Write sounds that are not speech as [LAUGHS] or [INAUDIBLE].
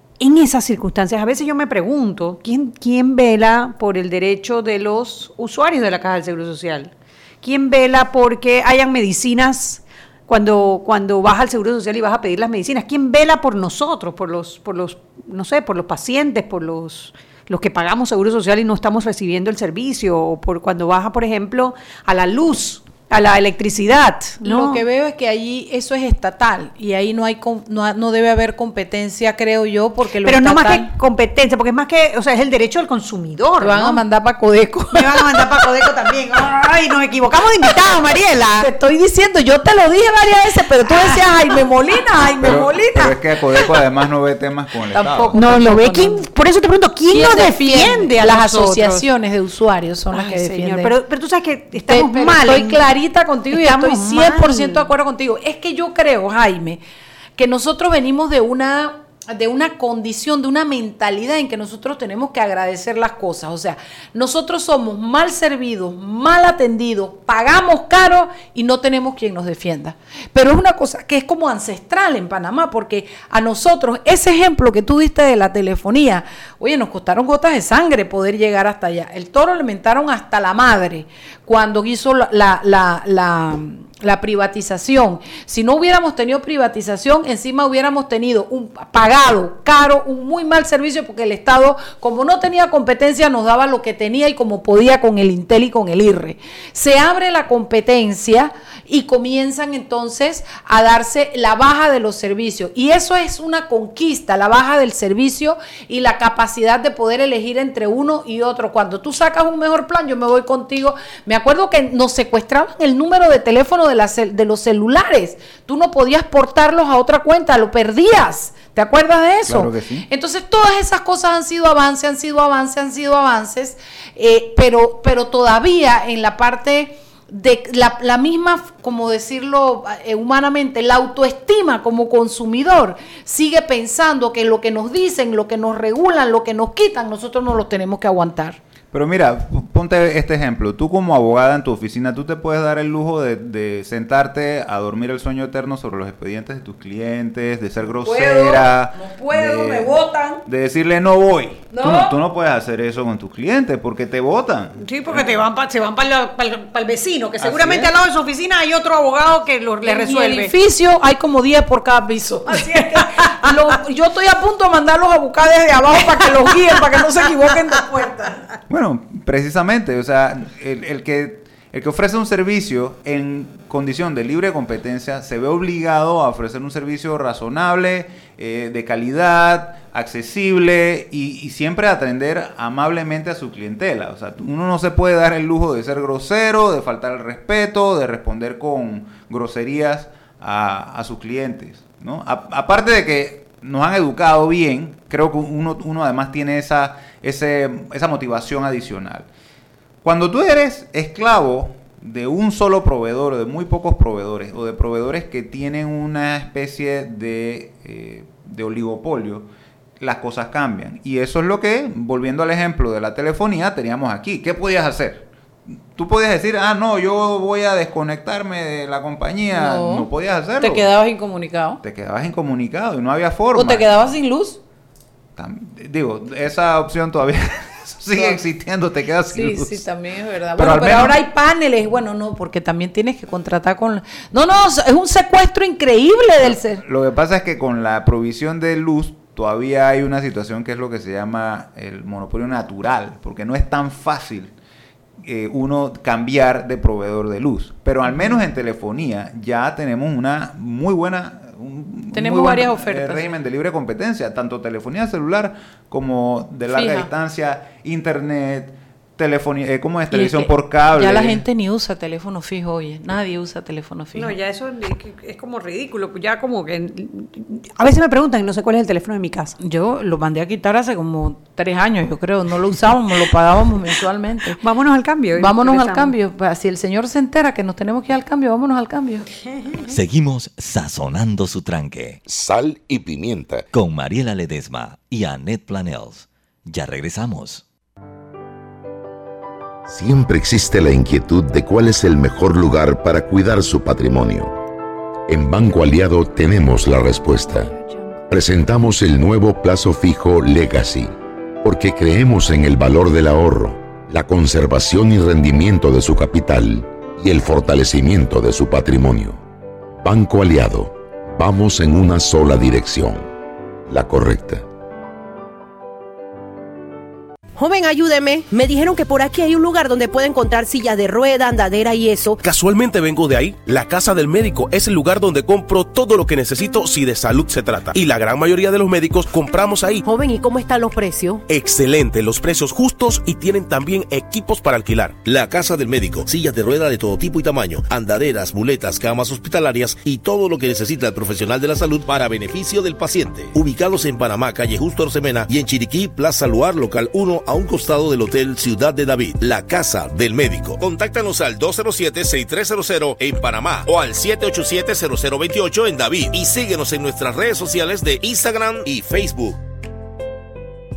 En esas circunstancias, a veces yo me pregunto, ¿quién, ¿quién vela por el derecho de los usuarios de la Caja del Seguro Social? ¿Quién vela porque hayan medicinas cuando, cuando vas al Seguro Social y vas a pedir las medicinas? ¿Quién vela por nosotros, por los, por los, no sé, por los pacientes, por los, los que pagamos Seguro Social y no estamos recibiendo el servicio? O por cuando vas, por ejemplo, a la luz, a la electricidad, ¿no? Lo que veo es que allí eso es estatal y ahí no hay no, no debe haber competencia, creo yo, porque lo Pero no más estatal- que competencia, porque es más que, o sea, es el derecho del consumidor. Te van ¿no? a mandar para Codeco. Me van a mandar para Codeco también. [LAUGHS] Ay, nos equivocamos de invitado, Mariela. Te estoy diciendo, yo te lo dije varias veces, pero tú decías Jaime Molina, Jaime Pero, Molina. pero es que Codeco además no ve temas con el Tampoco. Estado. No, lo ve quién, por eso te pregunto, ¿quién, nos defiende a las nosotros? asociaciones de usuarios son las Ay, que señor, defienden. pero, pero tú sabes que estamos Pero mal. Estoy en- clarita contigo y estoy 100% mal. de acuerdo contigo. Es que yo creo, Jaime, que nosotros venimos de una de una condición, de una mentalidad en que nosotros tenemos que agradecer las cosas. O sea, nosotros somos mal servidos, mal atendidos, pagamos caro y no tenemos quien nos defienda. Pero es una cosa que es como ancestral en Panamá, porque a nosotros, ese ejemplo que tú diste de la telefonía, oye, nos costaron gotas de sangre poder llegar hasta allá. El toro le mentaron hasta la madre cuando hizo la, la, la, la, la privatización. Si no hubiéramos tenido privatización, encima hubiéramos tenido un pagado caro, un muy mal servicio, porque el Estado, como no tenía competencia, nos daba lo que tenía y como podía con el Intel y con el IRRE. Se abre la competencia y comienzan entonces a darse la baja de los servicios. Y eso es una conquista, la baja del servicio y la capacidad de poder elegir entre uno y otro. Cuando tú sacas un mejor plan, yo me voy contigo. Me acuerdo que nos secuestraban el número de teléfono de, la de los celulares. Tú no podías portarlos a otra cuenta, lo perdías. ¿Te acuerdas de eso? Claro que sí. Entonces todas esas cosas han sido avances, han sido avances, han sido avances, eh, pero, pero todavía en la parte de la, la, misma, como decirlo eh, humanamente, la autoestima como consumidor sigue pensando que lo que nos dicen, lo que nos regulan, lo que nos quitan, nosotros no lo tenemos que aguantar. Pero mira, ponte este ejemplo. Tú como abogada en tu oficina, tú te puedes dar el lujo de, sentarte a dormir el sueño eterno sobre los expedientes de tus clientes, de ser grosera. no puedo, me votan. De decirle no voy. ¿No? Tú, no, puedes hacer eso con tus clientes porque te votan. Sí, porque te van se van para el vecino, que seguramente al lado de su oficina hay otro abogado que lo, le resuelve. En el edificio hay como 10 por cada piso. Así es que [LAUGHS] yo estoy a punto de mandarlos a buscar desde abajo para que los guíen, para que no se equivoquen de puerta. Bueno, precisamente, o sea, el, que, el que ofrece un servicio en condición de libre competencia se ve obligado a ofrecer un servicio razonable, eh, de calidad, accesible y, siempre atender amablemente a su clientela. O sea, uno no se puede dar el lujo de ser grosero, de faltar el respeto, de responder con groserías a, sus clientes. ¿no? aparte de que nos han educado bien, creo que uno, uno además tiene esa esa motivación adicional. Cuando tú eres esclavo de un solo proveedor, de muy pocos proveedores, o de proveedores que tienen una especie de, eh, de oligopolio, las cosas cambian. Y eso es lo que, volviendo al ejemplo de la telefonía, teníamos aquí. ¿Qué podías hacer? Tú podías decir, ah, no, yo voy a desconectarme de la compañía. No, podías hacerlo. Te quedabas incomunicado. Te quedabas incomunicado y no había forma. O te quedabas sin luz digo, esa opción todavía [LAUGHS] sigue existiendo, te quedas sin Sí, sí, también es verdad. Pero, bueno, pero ahora hay paneles, bueno, no, porque también tienes que contratar con... No, no, es un secuestro increíble del ser. Lo que pasa es que con la provisión de luz todavía hay una situación que es lo que se llama el monopolio natural, porque no es tan fácil eh, uno cambiar de proveedor de luz. Pero al menos en telefonía ya tenemos una muy buena tenemos varias ofertas. régimen de libre competencia, tanto telefonía celular como de larga distancia, internet, telefonía, eh, ¿cómo es? Televisión por cable. Ya la gente ni usa teléfono fijo, oye, nadie usa teléfono fijo. No, ya eso es, como ridículo, ya como que... A veces me preguntan, no sé cuál es el teléfono de mi casa. Yo lo mandé a quitar hace como tres años, yo creo, no lo usábamos, lo pagábamos mensualmente. [LAUGHS] Vámonos al cambio. Vámonos al cambio. Si el señor se entera que nos tenemos que ir al cambio, vámonos al cambio. [LAUGHS] Seguimos sazonando su tranque. Sal y pimienta. Con Mariela Ledesma y Annette Planels. Ya regresamos. Siempre existe la inquietud de cuál es el mejor lugar para cuidar su patrimonio. En Banco Aliado tenemos la respuesta. Presentamos el nuevo plazo fijo Legacy, porque creemos en el valor del ahorro, la conservación y rendimiento de su capital y el fortalecimiento de su patrimonio. Banco Aliado, vamos en una sola dirección, la correcta. Joven, ayúdeme. Me dijeron que por aquí hay un lugar donde puede encontrar sillas de rueda, andadera y eso. Casualmente vengo de ahí. La casa del médico es el lugar donde compro todo lo que necesito si de salud se trata. Y la gran mayoría de los médicos compramos ahí. Joven, ¿y cómo están los precios? Excelente, los precios justos y tienen también equipos para alquilar. La casa del médico, sillas de rueda de todo tipo y tamaño, andaderas, muletas, camas hospitalarias y todo lo que necesita el profesional de la salud para beneficio del paciente. Ubicados en Panamá, calle Justo Orsemena y en Chiriquí, Plaza Luar, local 1 a un costado del Hotel Ciudad de David, la casa del médico. Contáctanos al 207-6300 en Panamá o al 787-0028 en David y síguenos en nuestras redes sociales de Instagram y Facebook.